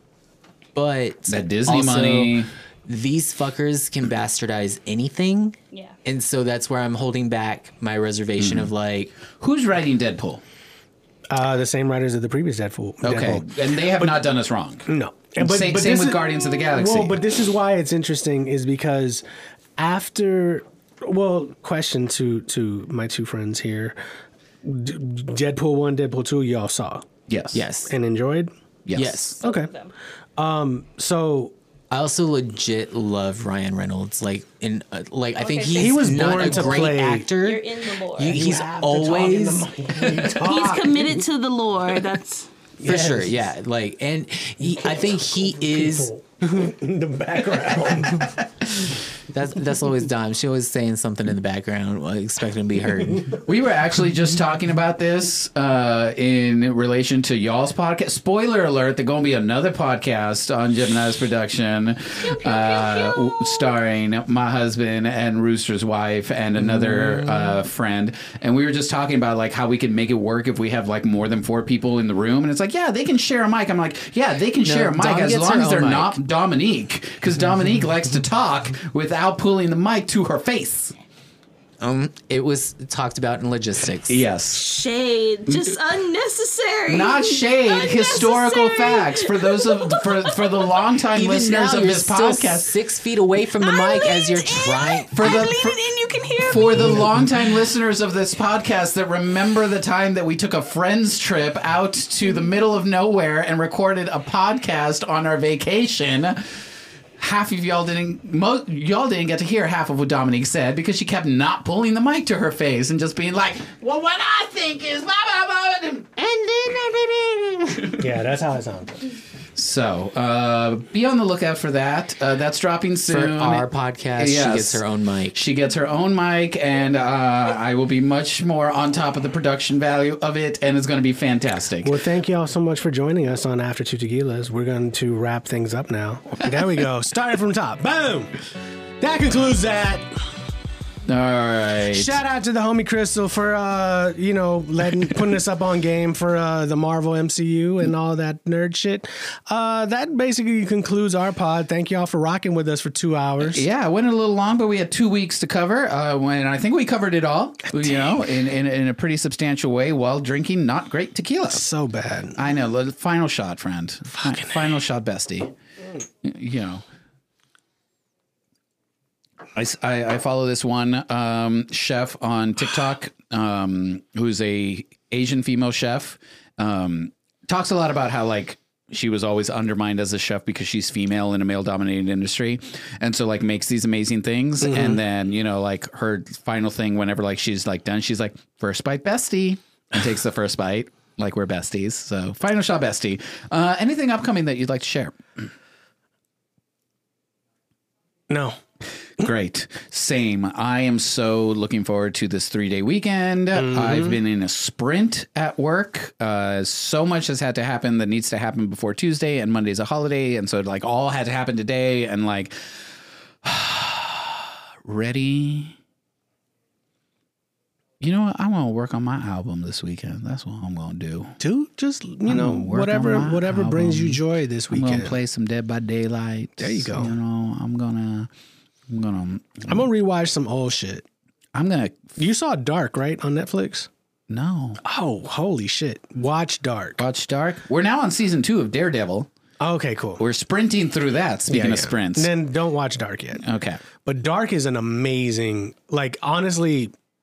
but That Disney money. These fuckers can bastardize anything, Yeah. and so that's where I'm holding back my reservation of like Who's writing Deadpool? uh, the same writers of the previous Deadpool. Okay, Deadpool. Mm. and they have not done us wrong. No. And same- same this with Guardians of the Galaxy. Well, but this is why it's interesting is because after well, question to to my two friends here. D- Deadpool 1, Deadpool 2 y'all saw Yes. yes, and enjoyed? Yes. yes. Okay. Um, Them. So I also legit love Ryan Reynolds. Like in uh, like I think Okay, he's so- He was not born a to great play. actor. You're in the lore. You- he's have to talk in the always He's committed to the lore. That's for sure. Yeah, like and he, I think he is. in the background. That's that's always Dom. She always saying something in the background, like, expecting to be heard. We were actually just talking about this uh, in relation to y'all's podcast. Spoiler alert: There's going to be another podcast on Gemini's production, uh, w- starring my husband and Rooster's wife and another uh, friend. And we were just talking about like how we can make it work if we have like more than four people in the room. And it's like, yeah, they can share a mic. I'm like, yeah, they can share a mic Dom as gets long her as they're own mic. not Dominique, because Dominique likes to talk without pulling the mic to her face. um, it was talked about in logistics. Yes. shade. Just unnecessary. not shade historical Unnecessary. facts for those of for, for the longtime Even listeners now, of you're this still podcast six feet away from the I mic as you're leaned in. trying. for I the leaned for, in. You can hear for me. the longtime listeners of this podcast that remember the time that we took a friends trip out to the middle of nowhere and recorded a podcast on our vacation half of y'all didn't mo- y'all didn't get to hear half of what Dominique said because she kept not pulling the mic to her face and just being like well what I think is blah blah blah and then uh, yeah, that's how it sounds. So uh, be on the lookout for that. Uh, that's dropping For soon. our podcast, she Yes. gets her own mic. She gets her own mic, and uh, I will be much more on top of the production value of it, and it's going to be fantastic. Well, thank you all so much for joining us on After Two Tequilas. We're going to wrap things up now. There we go. Started from top. Boom. That concludes that. All right. Shout out to the homie Crystal for uh, you know, letting putting us up on game for uh the Marvel MCU and all that nerd shit. Uh that basically concludes our pod. Thank y'all for rocking with us for two hours. yeah, it went a little long, but we had two weeks to cover. Uh, when I think we covered it all, you know, in, in, in a pretty substantial way while drinking not great tequila. So bad. I know. li- Final shot, friend. Fi- Final shot, bestie. Mm. Y- You know. I, s- I- I follow this one um, chef on TikTok um, who's a Asian female chef. Um, talks a lot about how like she was always undermined as a chef because she's female in a male dominated industry and so like makes these amazing things and then you know like her final thing whenever like she's like done she's like first bite bestie and takes the first bite like we're besties so final shot bestie uh, anything upcoming that you'd like to share No. Great. Same. I am so looking forward to this three day weekend. I've Mm-hmm. been in a sprint at work. Uh, so much has had to happen that needs to happen before Tuesday, and Monday's a holiday. And so, it, like, all had to happen today. And, like, ready. You know what? I want to work on my album this weekend. That's what I'm going to do. Dude, just you know, gonna work whatever on my whatever brings you album. joy this I'm going weekend. to play some Dead by Daylight. There you go. You know, I'm going to. I'm gonna, I'm gonna rewatch some old shit. I'm gonna, You saw Dark, right, on Netflix? no. Oh, holy shit. Watch Dark. Watch Dark. We're now on season two of Daredevil. Okay, cool. We're sprinting through that. Speaking Yeah, of yeah. sprints, Then don't watch Dark yet. okay. But Dark is an amazing, like, honestly,